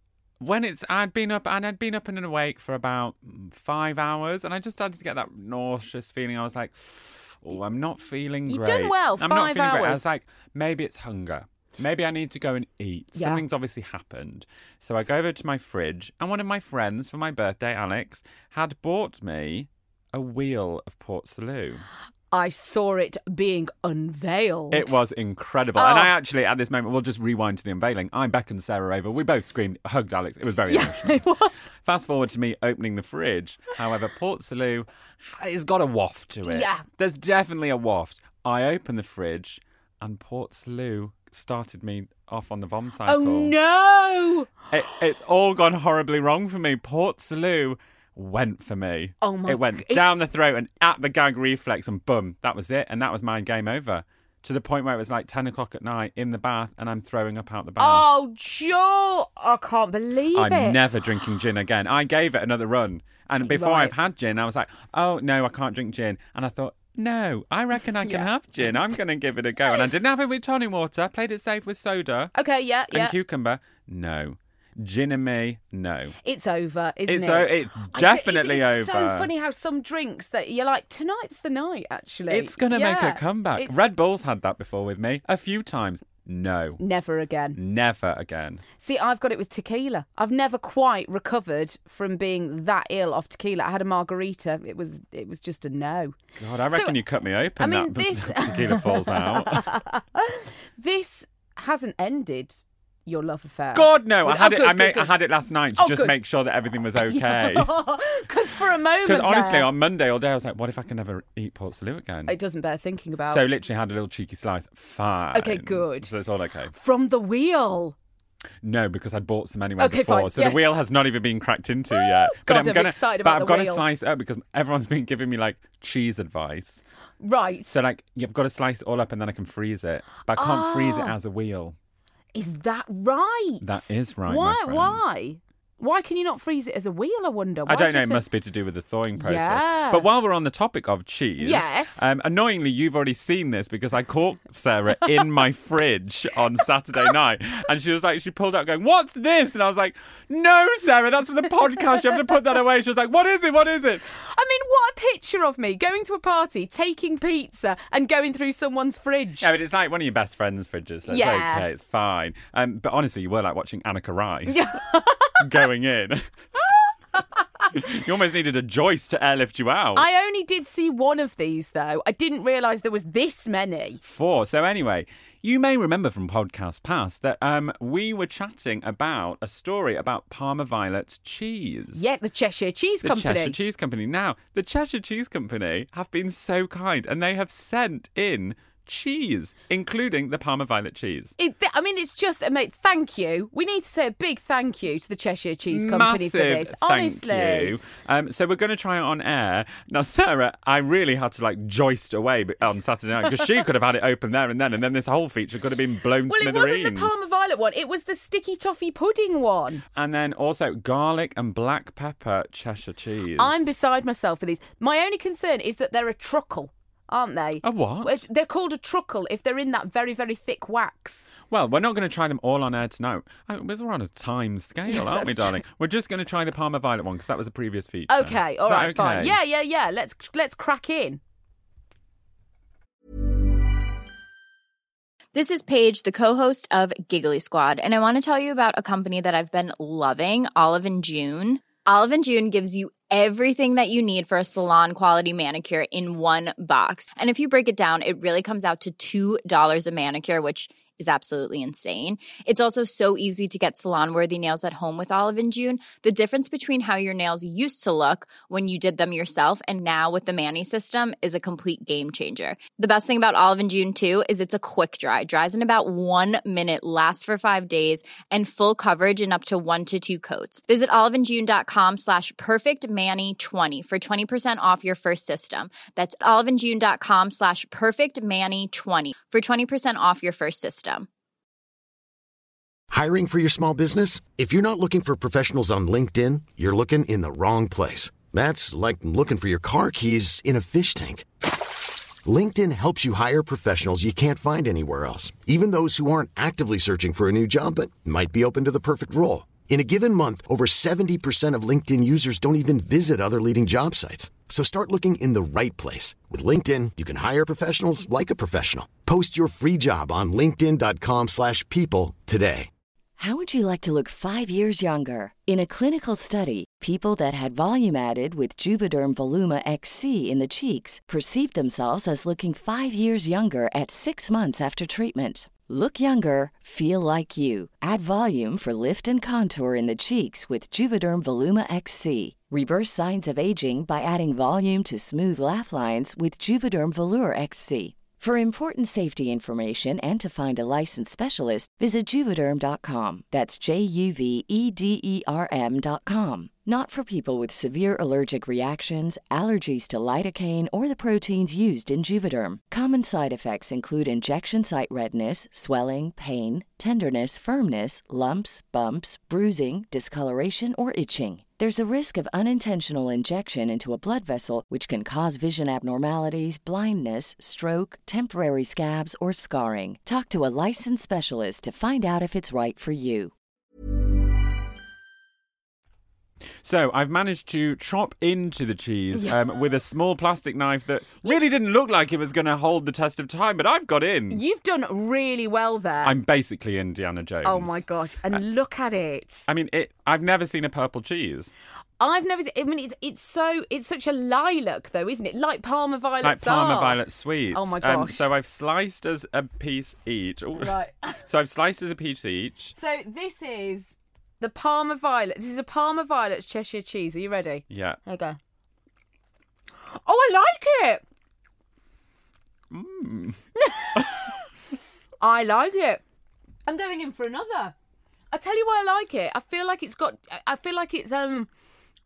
when it's I'd been up and I'd been up and awake for about mm, five hours and I just started to get that nauseous feeling. I was like, Oh, I'm not feeling You've great. done well, I'm five not feeling great. I hours. was like, maybe it's hunger. Maybe I need to go and eat. Yeah. Something's obviously happened. So I go over to my fridge and one of my friends for my birthday, Alex, had bought me a wheel of Port Salut. I saw it being unveiled. It was incredible. And Oh. I actually, at this moment, we'll just rewind to the unveiling. I beckoned Sarah over. We both screamed, hugged Alex. It was very Yeah, emotional. it was. Fast forward to me opening the fridge. However, Port Salut has got a waft to it. Yeah. There's definitely a waft. I open the fridge and Port Salut started me off on the vom cycle. Oh no! It, it's all gone horribly wrong for me. Port Salut went for me. Oh my It went g- down the throat and at the gag reflex and boom, that was it. And that was my game over. to the point where it was like 10 o'clock at night in the bath and I'm throwing up out the bath. Oh, Joe, I can't believe I'm it. never drinking gin again. I gave it another run. And before Right. I've had gin, I was like, oh, no, I can't drink gin. And I thought, no, I reckon I can Yeah. have gin. I'm going to give it a go. And I didn't have it with tonic water. I played it safe with soda Okay, yeah, and yeah. cucumber. No. Gin and me, no. It's over, isn't It's it? o- it's I d- definitely isn't it so over. funny how some drinks that you're like, tonight's the night, actually. It's going to Yeah. make a comeback. It's Red Bull's had that before with me a few times. No. Never again. Never again. See, I've got it with tequila. I've never quite recovered from being that ill off tequila. I had a margarita. It was it was just a no. God, I So- reckon you cut me open. I mean, that this- tequila falls out. This hasn't ended your love affair. God no! I With- had oh, it. good, I, good, made, I good. had it last night to Oh, just good. make sure that everything was okay. Because for a moment, Because honestly, there, on Monday all day, I was like, "What if I can never eat port salut again?" it doesn't bear thinking about. so literally had a little cheeky slice. Fine. Okay, good. So it's all okay. from the wheel. No, because I bought some anyway Okay, before, fine, so yeah. the wheel has not even been cracked into yet. God, I'm I'm gonna, excited but about I've the got to wheel. slice it up because everyone's been giving me like cheese advice. Right. So like, you've got to slice it all up and then I can freeze it, but I can't freeze it Ah. as a wheel. Is that right? That is right, my Why? friend. Why? Why can you not freeze it as a wheel? I wonder. Why I don't do know. you It say- must be to do with the thawing process. Yeah. But while we're on the topic of cheese, Yes. Um, annoyingly, you've already seen this because I caught Sarah in my fridge on Saturday night, and she was like, she pulled out going, "What's this?" And I was like, "No, Sarah, that's for the podcast. You have to put that away." She was like, "What is it? What is it?" I mean, what a picture of me going to a party, taking pizza, and going through someone's fridge. Yeah, but it's like one of your best friend's fridges. So it's Yeah. okay. It's fine. Um, but honestly, you were like watching Annika Rice going in. you almost needed a Joyce to airlift you out. I only did see one of these though. I didn't realise there was this many. four. So anyway, you may remember from podcast past that um, we were chatting about a story about Parma Violet's cheese. Yeah, the Cheshire Cheese The Company. Cheshire Cheese Company. Now, the Cheshire Cheese Company have been so kind and they have sent in cheese, including the Parma Violet cheese. It, th- I mean, it's just a mate. Thank you. We need to say a big thank you to the Cheshire Cheese Company Massive for this. thank Honestly, you. Um, so we're going to try it on air now. Sarah, I really had to like joist away on Saturday night because she could have had it open there and then, and then this whole feature could have been blown well, it smithereens. wasn't the Parma Violet one. It was the sticky toffee pudding one. And then also garlic and black pepper Cheshire cheese. I'm beside myself for these. My only concern is that they're a truckle, aren't they? A what? Which- They're called a truckle if they're in that very, very thick wax. well, we're not going to try them all on air tonight. I- We're on a time scale, aren't we, that's true. darling? We're just going to try the Parma Violet one because that was a previous feature. Okay, Is all that right, fine. okay? Yeah, yeah, yeah. Let's let's crack in. This is Paige, the co-host of Giggly Squad, and I want to tell you about a company that I've been loving, Olive and June. Olive and June gives you everything that you need for a salon quality manicure in one box. And if you break it down, it really comes out to $2 a manicure, which is absolutely insane. It's also so easy to get salon-worthy nails at home with Olive and June. The difference between how your nails used to look when you did them yourself and now with the Manny system is a complete game changer. The best thing about Olive and June too is it's a quick dry. It dries in about 1 minute, lasts for 5 days and full coverage in up to 1 to 2 coats. Visit oliveandjune.com slash perfectmanny20 for 20% off your first system. That's oliveandjune.com slash perfectmanny20 for 20% off your first system. Hiring for your small business? If you're not looking for professionals on LinkedIn, you're looking in the wrong place. That's like looking for your car keys in a fish tank. LinkedIn helps you hire professionals you can't find anywhere else, even those who aren't actively searching for a new job but might be open to the perfect role. In a given month, over 70% of LinkedIn users don't even visit other leading job sites. So start looking in the right place. With LinkedIn, you can hire professionals like a professional. Post your free job on linkedin.com/people slash people today. How would you like to look five years younger? In a clinical study, people that had volume added with Juvederm Voluma XC in the cheeks perceived themselves as looking five years younger at six months after treatment. Look younger, feel like you. Add volume for lift and contour in the cheeks with Juvederm Voluma XC. Reverse signs of aging by adding volume to smooth laugh lines with Juvederm Volure XC. For important safety information and to find a licensed specialist, visit juvederm.com. That's J U V E D E R M.com. Not for people with severe allergic reactions, allergies to lidocaine, or the proteins used in Juvederm. Common side effects include injection site redness, swelling, pain, tenderness, firmness, lumps, bumps, bruising, discoloration, or itching. There's a risk of unintentional injection into a blood vessel, which can cause vision abnormalities, blindness, stroke, temporary scabs, or scarring. Talk to a licensed specialist to find out if it's right for you. So I've managed to chop into the cheese um, with a small plastic knife that really didn't look like it was going to hold the test of time, but I've got in. You've done really well there. Hmm. I'm basically Indiana Jones. oh my gosh! And look at it. I mean, it. I've never seen a purple cheese. I've never. I mean, it's, it's so it's such a lilac though, isn't it? Like Palmer violets. like Parma are. violet sweets. Oh my Um, gosh. so I've sliced as a piece each. Ooh. Right. so I've sliced as a piece each. So this is the Parma violet. This is a Parma violet Cheshire cheese. Are you ready? Yeah. There you go. Oh, I like it. I like it. I'm going in for another. I tell you why I like it. I feel like it's got. I- I feel like it's um.